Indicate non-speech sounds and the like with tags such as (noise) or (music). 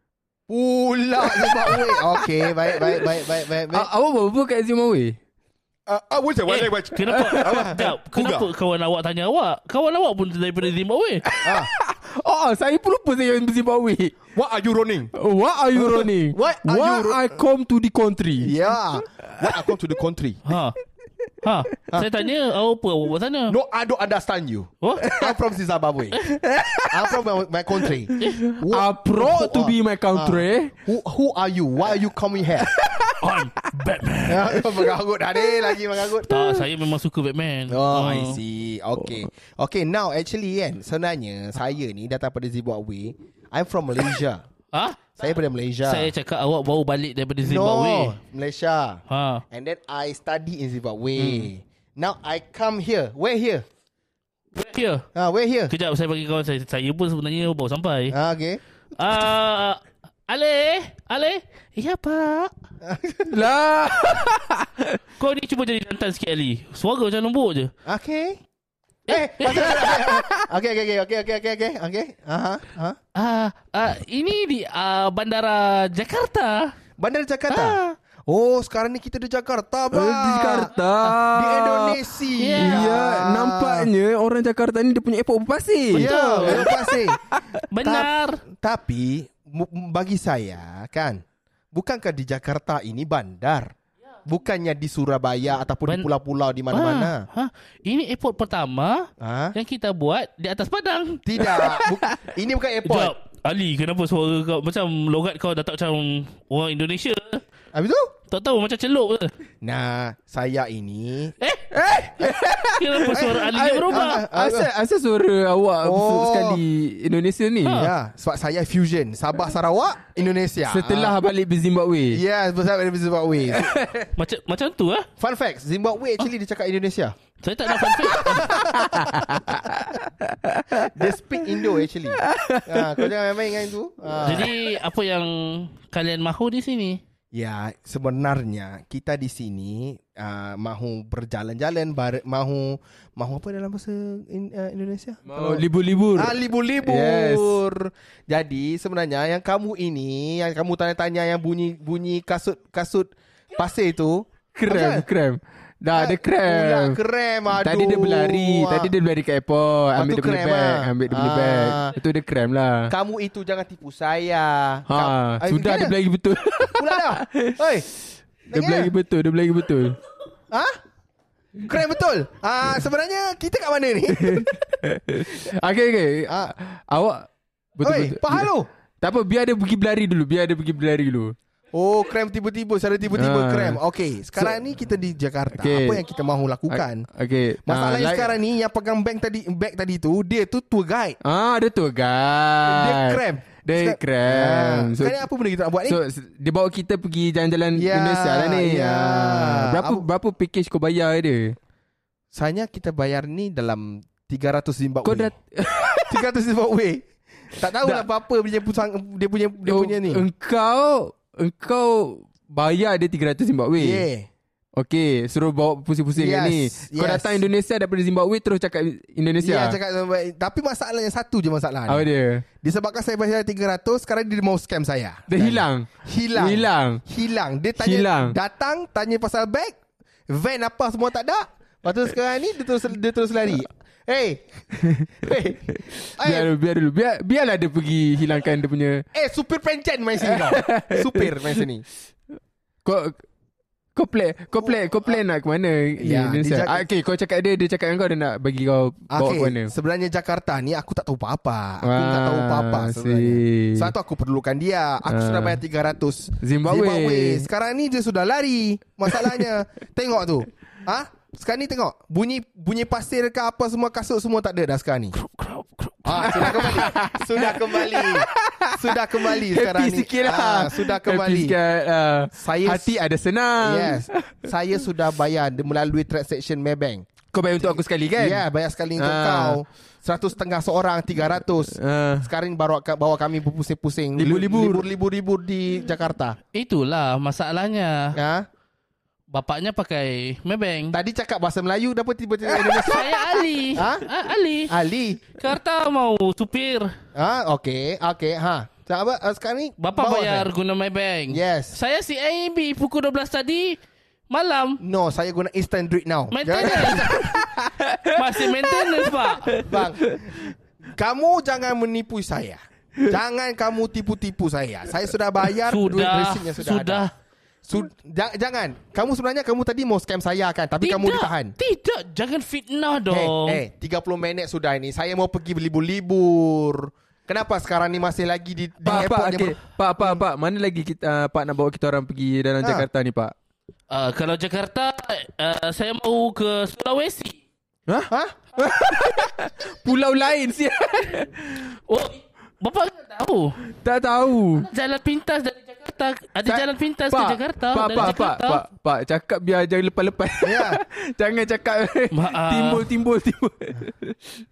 Pula sebab weh. Okey, baik baik baik baik baik. baik. A- Awak buat apa kat Zimbabwe? Ah, what's that? Eh, kenapa Sekejap, Kenapa kawan awak tanya awak Kawan awak pun daripada Zimbabwe Oh, saya pun lupa saya yang Zimbabwe. What are you running? What are you running? (laughs) What are Why you ru- I come to the country? (laughs) Yeah. What I come to the country. Ha Ha Saya tanya awak Apa awak buat sana No, I don't understand you. Oh? I'm from Zimbabwe. I'm from my, my country. Who, uh, I proud to Ah. be my (laughs) country. who, who are you? Why are you coming here? (laughs) Oh, I'm Batman (laughs) Ya, mengarut dah ni lagi mengarut. Tak, saya memang suka Batman. Ah. Oh, I Uh-huh. see. Okay. Okay, now actually kan, sebenarnya saya ni datang pada Zimbabwe. I'm from (coughs) Malaysia. Ha? saya pada Malaysia. Saya cakap awak baru balik daripada Ya. no, Zimbabwe. Malaysia. Ha. And then I study in Hmm. Zimbabwe. Now I come here. Where here? Ya. Ah, where here? Kejap saya bagi kawan saya. Saya pun sebenarnya baru sampai. Ah, okay. Ah, Ale, Ale. Ya, Pak. Lah. Kau ni cuba jadi jantan sikit Ali. Suara macam lembut je. Okay. Eh, pasal Okay, okay, okay, okay, okay, okay, okay, okay. Aha, aha. Ah, ah ini di ah, bandara Jakarta. Bandar Jakarta. Oh, sekarang ni kita di Jakarta, bro. Eh, Di Jakarta. Ah. Di Indonesia. Ya. Ya, nampaknya orang Jakarta ni dia punya airport berpasir. Ya, terima kasih. Benar. Ta- tapi mu- bagi saya kan, bukankah di Jakarta ini bandar? Bukannya di Surabaya ataupun di Ban- pulau-pulau di mana-mana. Ha, ha. Ini airport pertama Ah. yang kita buat di atas padang. Tidak. (laughs) Bu- ini bukan airport. Kejap. Ali, kenapa suara kau macam logat kau dah tak macam orang Indonesia? Habis tu? Tak tahu macam celup ke? Nah, saya ini Eh? Eh? Kenapa (laughs) suara Ali dia berubah? ah, ah, Asal, asal suara awak Oh. oh. sekali Indonesia ni? Ya, sebab saya fusion Sabah Sarawak Indonesia. Ya. Ya, Setelah balik dari Zimbabwe. Yes, besar dari Zimbabwe. Macam macam tu ah. Fun fact, Zimbabwe actually dia cakap Indonesia. Saya tak nak fun (laughs) fact. They speak Indo actually. ha, kau jangan main-main dengan tu. Ha. Jadi apa yang kalian mahu di sini? Ya, sebenarnya kita di sini uh, mahu berjalan-jalan, bar- mahu mahu apa dalam bahasa in, uh, Indonesia? Mau Kalau- Oh, libur-libur. Ah, libur-libur. Yes. Jadi sebenarnya yang kamu ini, yang kamu tanya-tanya yang bunyi bunyi kasut kasut pasir itu Apa? Krem, krem. Dah ada Ular crab. krem aduh. Ah, Tadi dia berlari Ah. Tadi dia berlari kat airport Lepas Ambil tu dia punya cram bag lah. Ambil dia punya Ah. bag Itu dia cram lah Kamu itu jangan tipu saya. ha, Sudah dia berlari (laughs) betul Pula (laughs) dah. Oi. Dia berlari betul Dia berlari betul Ha? Keren betul. (laughs) Ah sebenarnya kita kat mana ni? Okay okay Ah, Awak Oi, Betul-betul pahalo. Tak apa biar dia pergi berlari dulu Biar dia pergi berlari dulu Oh, krem tiba-tiba, secara tiba-tiba Ah. krem. Okey, sekarang ni kita di Jakarta. Okay. Apa yang kita mahu lakukan? Okay Masalahnya Ah, like- sekarang ni yang pegang bank tadi bag tadi tu, dia tu tour guide. Ah dia tu guys Dia krem. Ah, Dia Sekarang- cram Ah, so, sekarang apa benda kita nak buat ni? so s- dia bawa kita pergi jalan-jalan Ya, Indonesia lah ni ya. Ah, Berapa Ab- berapa package kau bayar dia Sebenarnya kita bayar ni dalam 300 Zimbabwe. Kau dah 300 Zimbabwe. Tak tahu Dah. lah apa-apa dia punya dia punya dia Oh, punya ni. Engkau Engkau Bayar dia 300 Zimbabwe Yeah. Okay Suruh bawa Yes, pusing-pusing yes, ni Kau yes. datang Indonesia Daripada Zimbabwe Terus cakap Indonesia Ya, cakap sampai- tapi masalahnya satu je masalah. Apa ni. dia Disebabkan saya bayar 300, sekarang dia mau scam saya. Dia hilang Hilang. Hilang Hilang. Dia tanya Hilang. datang tanya pasal bag, van apa semua tak ada. Lepas tu sekarang ni dia terus dia terus lari. Eh. Hey. (laughs) hey. biar, hey. biar dulu biar, Biarlah dia pergi Hilangkan dia punya Eh, supir pencen main sini (laughs) kau. supir main sini. Kau kau plan Kau plan Kau plan nak ke mana Ya, yeah, Indonesia dia cakap- ah, Okay kau cakap dia Dia cakap dengan kau Dia nak bagi kau Bawa Okay, ke mana sebenarnya Jakarta ni aku tak tahu apa-apa. Aku tak tahu Ah, apa-apa sebenarnya. see. Satu aku perlukan dia. Aku Ah. sudah bayar 300 Zimbabwe. Sekarang ni dia sudah lari. (laughs) Masalahnya tengok tu. Ah, sekarang ni tengok. Bunyi bunyi pasir ke apa semua kasut semua tak ada dah sekarang ni. Ah, sudah (laughs) kembali. Sudah kembali. Sudah kembali sekarang Happy ni. sikit lah Ah, sudah Happy kembali. sikit ah. Saya- Hati ada senang Yes. Saya sudah bayar de- melalui transaction Maybank. Kau bayar untuk aku sekali kan Ya, bayar sekali untuk Ah. kau. Seratus tengah seorang, tiga ratus. Ah. Sekarang ni baru bawa kami berpusing-pusing. Libur-libur. Libur-libur di Jakarta. Itulah masalahnya. Ya. Bapaknya pakai Maybank. Tadi cakap bahasa Melayu, dapat tiba-tiba Indonesia. Saya Ali. Ha? Ah, Ali. (laughs) Ali. Karta mau supir. Ha, okey, okey, ha. Tak apa, ah, sekarang ni Bapak bawa kan? bayar saya. guna Maybank. Yes. Saya si AMB pukul 12 tadi malam. No, saya guna instant duit now. Maintenance. Masih maintenance pak. (laughs) Bang. Kamu jangan menipu saya. Jangan kamu tipu-tipu saya. Saya sudah bayar duit Sudah, resin yang sudah, sudah. ada. Sud- ja- jangan. Kamu sebenarnya kamu tadi mau scam saya kan, tapi kamu ditahan. Tidak, jangan Eh, fitnah dong. eh, 30 minit sudah ini. Saya mau pergi berlibur-libur. Kenapa sekarang ni masih lagi di, di Pak, pak, airport yang okay. ber- pak, pak, pak, mana lagi kita, uh, pak nak bawa kita orang pergi dalam Ha. Jakarta ni, pak? Ah, kalau Jakarta, ah, saya mau ke Sulawesi. Ha? (laughs) Pulau lain sih. Oh, bapak tak tahu. (laughs) tak tahu. Jalan pintas dari Jakarta. Ada Tak- jalan pintas pak, ke Jakarta Pak, dari pak, pak, Jakarta. pak, pak, cakap biar jangan lepas-lepas. Ya. (laughs) jangan cakap Maaf. timbul, timbul, timbul.